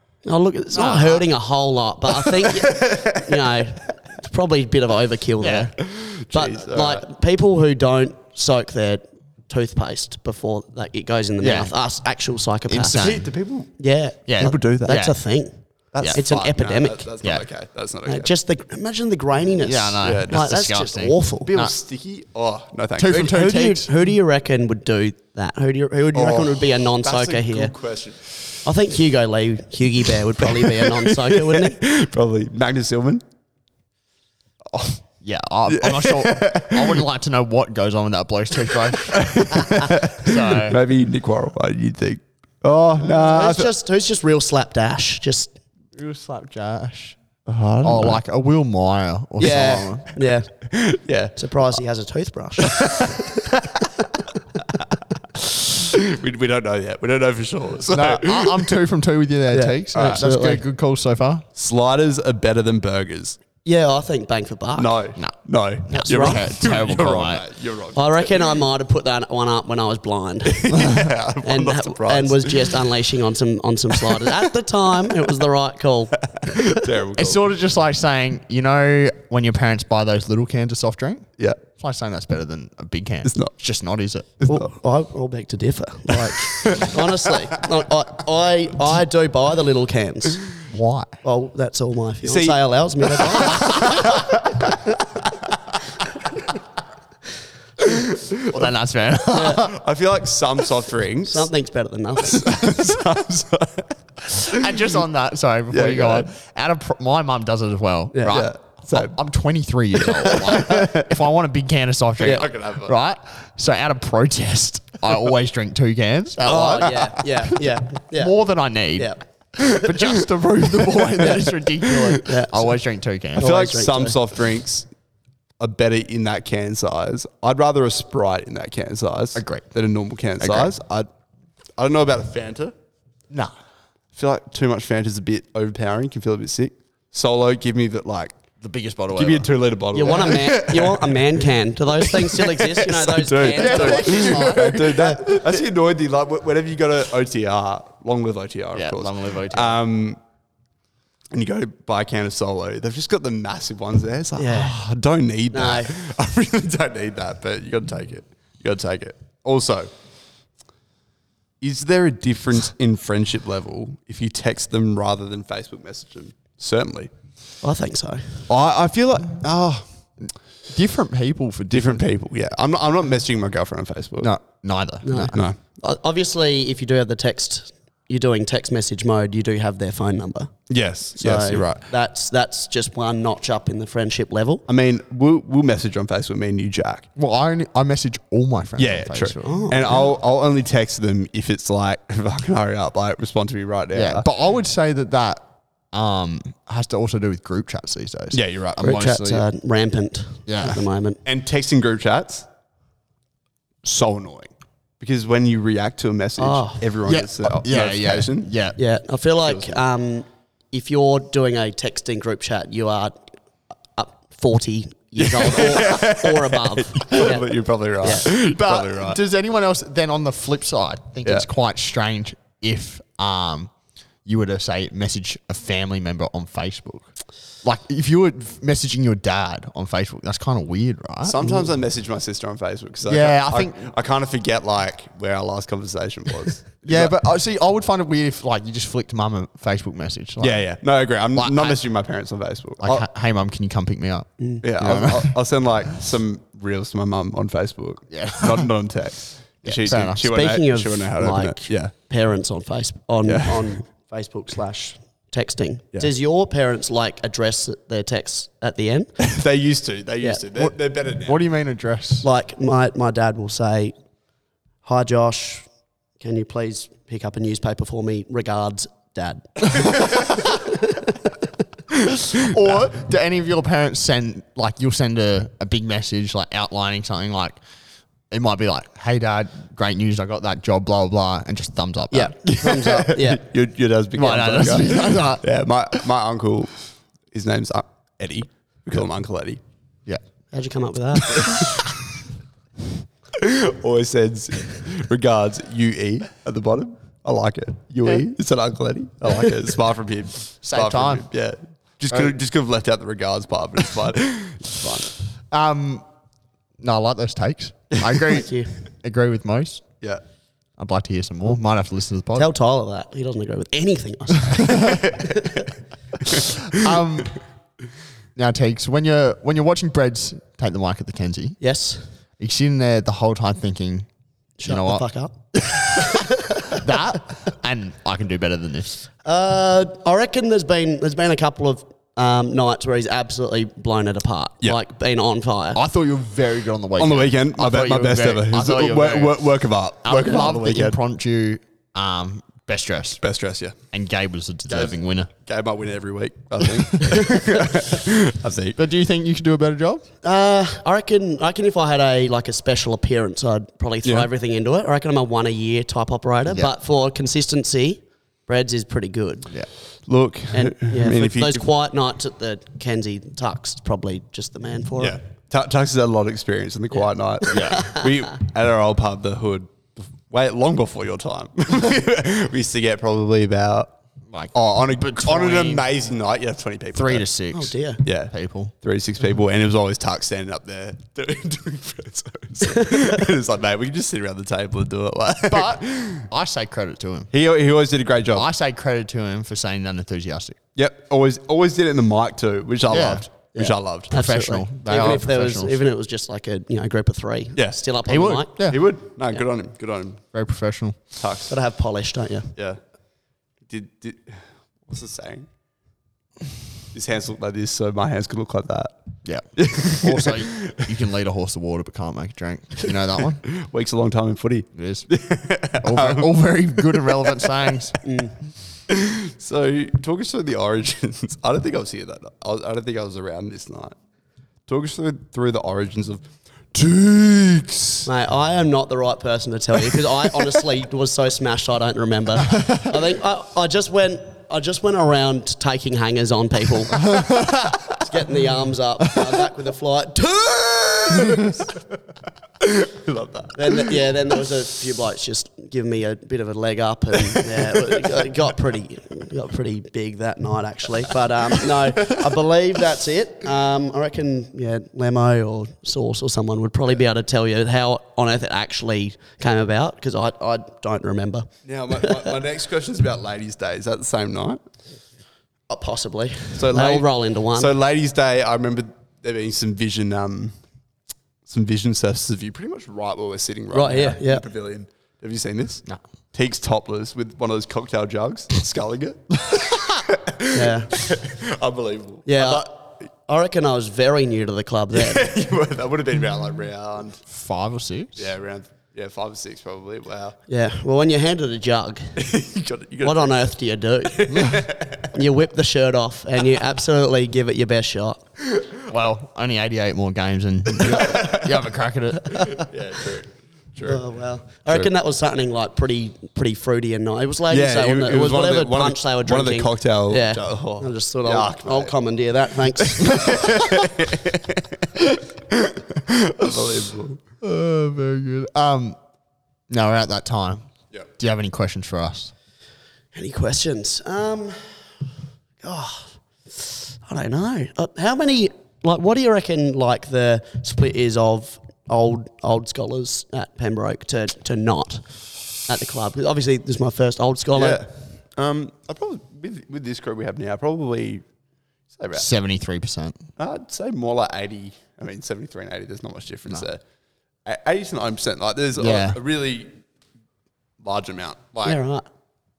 Oh, look, it's not No. hurting a whole lot, but I think you know it's probably a bit of overkill Yeah. there. But Jeez, all like people who don't soak their toothpaste before like, it goes in the Yeah. mouth. Us actual psychopaths. Insane. Do people? Yeah. Yeah. People do that. That's Yeah. a thing. Yeah. it's an Fuck, no, epidemic. that- that's Yeah. not okay. That's not Uh, okay. Just the imagine the graininess. Yeah, I know. Yeah, that's like, that's just disgusting. awful. Bill Nah. sticky. Oh no, thanks. Two from Who- two who do you- teams. Who do you reckon would do that? Who do you, who do you reckon would be a non Oh, That's soaker a here? Good question. I think Hugo Lee, Hugie Bear would probably be a non soaker, wouldn't he? Probably Magnus Silman. Yeah, I'm, I'm not sure. I wouldn't like to know what goes on with that bloke's tooth, bro. so Maybe Nick Worrell. uh, You'd think. Oh no, Who's just who's just real slapdash? Just real slap Josh. Oh, like a Will Meyer or someone. yeah. yeah. Surprised he has a toothbrush. We, we don't know yet. We don't know for sure. So. No, I, I'm two from two with you there, Teeks. All right. That's good, good call so far. Sliders are better than burgers. yeah, I think bang for buck. No, No. no. That's You're right. wrong. Terrible You're call, wrong. mate. mate. You're wrong. I reckon I might have put that one up when I was blind yeah, I'm and not surprised. and was just unleashing on some on some sliders. At the time, it was the right call. terrible. Call. It's sort of just like saying, you know, when your parents buy those little cans of soft drink? yeah. It's like saying that's better than a big can. It's not. It's just not, is it? Well, I will beg to differ. Like, honestly, no, I, I I do buy the little cans. Why? Well, that's all my fiance See- allows me to buy. Well, then that's fair. enough. I feel like some soft drinks. Something's better than nothing. and just on that, sorry, before Yeah, you go go ahead. on, out of pr- my mum does it as well, Yeah. right? Yeah. So- I'm- I'm 23 years old. Like, if I want a big can of soft drink, Yeah, I can have one. right? So out of protest, I always drink two cans, Oh yeah, yeah, yeah, yeah. more than I need. yeah. But just to prove the point that it's ridiculous, I always drink two cans. I feel like Always drink some too. soft drinks are better in that can size. I'd rather a Sprite in that can size Agree. than a normal can Agree. size. I I don't know about a Fanta. Nah. I feel like too much Fanta's a bit overpowering. Can feel a bit sick. Solo, give me the like. The biggest bottle Give me a two liter bottle. You want a man? You want a man can? Do those things still exist? You know They those do. cans. They that are do. like this high? Dude, that, that's the annoying thing. Like wh- whenever you go to OTR, long live OTR, of Yeah, course. long live OTR. Um, and you go to buy a can of Solo. They've just got the massive ones there. It's like, Yeah. "Oh, I don't need No. that. I really don't need that. But you got to take it. You got to take it. Also, is there a difference in friendship level if you text them rather than Facebook message them? Certainly. I think so. I, I feel like oh, different people for different people. Yeah, I'm not. I'm not messaging my girlfriend on Facebook. No, neither. No. no. O- Obviously, if you do have the text, you're doing text message mode. You do have their phone number. Yes. So yes. You're right. That's that's just one notch up in the friendship level. I mean, we'll, we'll message on Facebook, me and you, Jack. Well, I only I message all my friends. Yeah, on true. Facebook. and I'll, I'll only text them if it's like, fucking hurry up, like, respond to me right now. Yeah, but I would say that that um, has to also do with group chats these days. Yeah, you're right. And Group chats mostly- are rampant Yeah. at the moment. and texting group chats, so annoying. Because when you react to a message, Oh. everyone yeah, gets the yeah, yeah, notification. yeah, Yeah, I feel like um, if you're doing a texting group chat, you are up 40 years old or, or above. Yeah. But You're probably right. You're But probably right. does anyone else then on the flip side think Yeah. it's quite strange if um, you were to say message a family member on Facebook? Like if you were messaging your dad on Facebook, that's kind of weird, right? Sometimes I message my sister on Facebook. 'cause Uh, Yeah, I I think- I, kind of forget like where our last conversation was. yeah, but I see. I would find it weird if like you just flicked mum a Facebook message. Like, yeah, yeah. No, I agree. I'm Like, not I- messaging my parents on Facebook. I'll- Like, hey, mum, can you come pick me up? Mm. Yeah, I'll, I'll, I'll send like some reels to my mum on Facebook. Yeah. not, not on text. she, fair enough. she, won't know, Speaking she of won't know how to open like it. Yeah, parents on Facebook on Yeah. on Facebook slash texting, Yeah. does your parents like address their texts at the end? they used to. They used to. Yeah. They're, they're better now. What do you mean address? like my my dad will say, "Hi Josh, can you please pick up a newspaper for me? Regards, Dad." Or do any of your parents send like you'll send a, a big message like outlining something like it might be like, Hey dad, great news, I got that job, blah blah blah and just thumbs up. yeah, that. thumbs up. Yeah, Your, your dad's big. Right, no, thumbs up that's- guy. that's- yeah, my my uncle, his name's uh, Eddie. We call him Uncle Eddie. Yeah. how'd you come up with that? Always sends regards UE at the bottom. I like it. UE. It's an Uncle Eddie. I like it. It's far from him. Smart from time. him. Yeah. Just could have, just could have left out the regards part, but it's fine. It's fine. Um no, I like those takes. I agree. Thank you. Agree with most. Yeah. I'd like to hear some more. Might have to listen to the pod. Tell Tyler that. He doesn't agree with anything I say. Um, now, Teeks, when you're when you're watching Breads take the mic at the Kenzie, Yes. you're sitting there the whole time thinking, Shut you know the what, fuck up. that, and I can do better than this. Uh, I reckon there's been there's been a couple of um, nights where he's absolutely blown it apart. Yeah. Like been on fire. I thought you were very good on the weekend. On the weekend, my, I thought be- you my were best very- ever. I thought you were Work, very- work, work of art. I work of art on love the the, weekend. impromptu um, best dress, best dress, yeah. and Gabe was the deserving winner. Gabe might win it every week, I think. I think. But do you think you could do a better job? Uh, I reckon I reckon if I had a like a special appearance, I'd probably throw Yeah. everything into it. I reckon I'm a one a year type operator, Yeah. but for consistency, Breads is pretty good. Yeah. Look, And yeah, I mean, for if you, those if- quiet nights at the Kenzie Tucks, probably just the man for yeah. it. Tu- Tux has had a lot of experience in the quiet night. Yeah. we, at our old pub, The Hood, wait, long before your time, we used to get probably about, Like oh, on, a, on an between amazing night, yeah, 20 people. Three there. to six. Oh dear. Yeah. people. Three to six people, and it was always Tuck standing up there doing, doing presos. it's like, mate, we can just sit around the table and do it. Like, But I say credit to him. he, he always did a great job. I say credit to him for saying that enthusiastic. Yep, always always did it in the mic too, which I Yeah. loved, which I loved. Professional. Absolutely. They even are if there was professionals. even if it was just like a you know group of three. Yeah. Still up on He the would. mic. Yeah. He would. No, good on him. Good on him. Very professional. Tux. Gotta have polish, don't you? Yeah. Did did what's the saying? His hands look like this, so my hands could look like that. Yeah. also, you can lead a horse to water but can't make a drink. You know that one? Weeks a long time in footy. It is. All, very, all very good and relevant sayings. So talk us through the origins. I don't think I was here that. night. I, was, I don't think I was around this night. Talk us through through the origins of Dukes. Mate, I am not the right person to tell you because I honestly was so smashed I don't remember. I think I, I just went I just went around taking hangers on people, just getting the arms up, uh, back with a flight. Love that. Then th- yeah, then there was a few blokes just giving me a bit of a leg up, and yeah, it got- it got pretty got pretty big that night actually. But um, no, I believe that's it. Um, I reckon yeah, Lemo or Sauce or someone would probably be able to tell you how on earth it actually came about because I I don't remember. Now my, my, my next question is about Ladies' Day. Is that the same night? Uh, possibly. So So they all late- roll into one. So Ladies' Day, I remember there being some vision, um, some vision surfaces of you, pretty much right where we're sitting right, Right now here, in yeah. the pavilion. Have you seen this? No. Teague's topless with one of those cocktail jugs, sculling it. yeah, Unbelievable. yeah. I I reckon I was very new to the club then. thought- you were- that would have been around like round, Five or six? yeah, around yeah five or six probably. Wow. yeah. Well, when you're handed a jug, you got it. You got What it. on earth do you do? you whip the shirt off and you absolutely give it your best shot. Well, only 88 more games and you have a crack at it. Yeah, true. True. Oh wow! I reckon that was something like pretty, pretty fruity and nice. It was like Yeah, yeah, it- it, it it was was one of the- whatever one of the- punch they were one of drinking. the cocktail- Yeah, Oh, I just thought yuck, I'll, I'll mate. commandeer that. Thanks. Unbelievable. Oh, very good. Um, now we're at that time. Yeah. Do you have any questions for us? Any questions? Um, oh, I don't know. Uh, how many? Like, what do you reckon? Like the split is of old old scholars at Pembroke to to not at the club. 'Cause Obviously, this is my first old Yeah. scholar. Um, I probably with, with this group we have now, probably say about 73%. I'd say more like 80. I mean, 73 and 80, there's not much difference there. there. A- 80 to 90%. Like, there's a- Yeah. a, really large amount. Like, Yeah, right.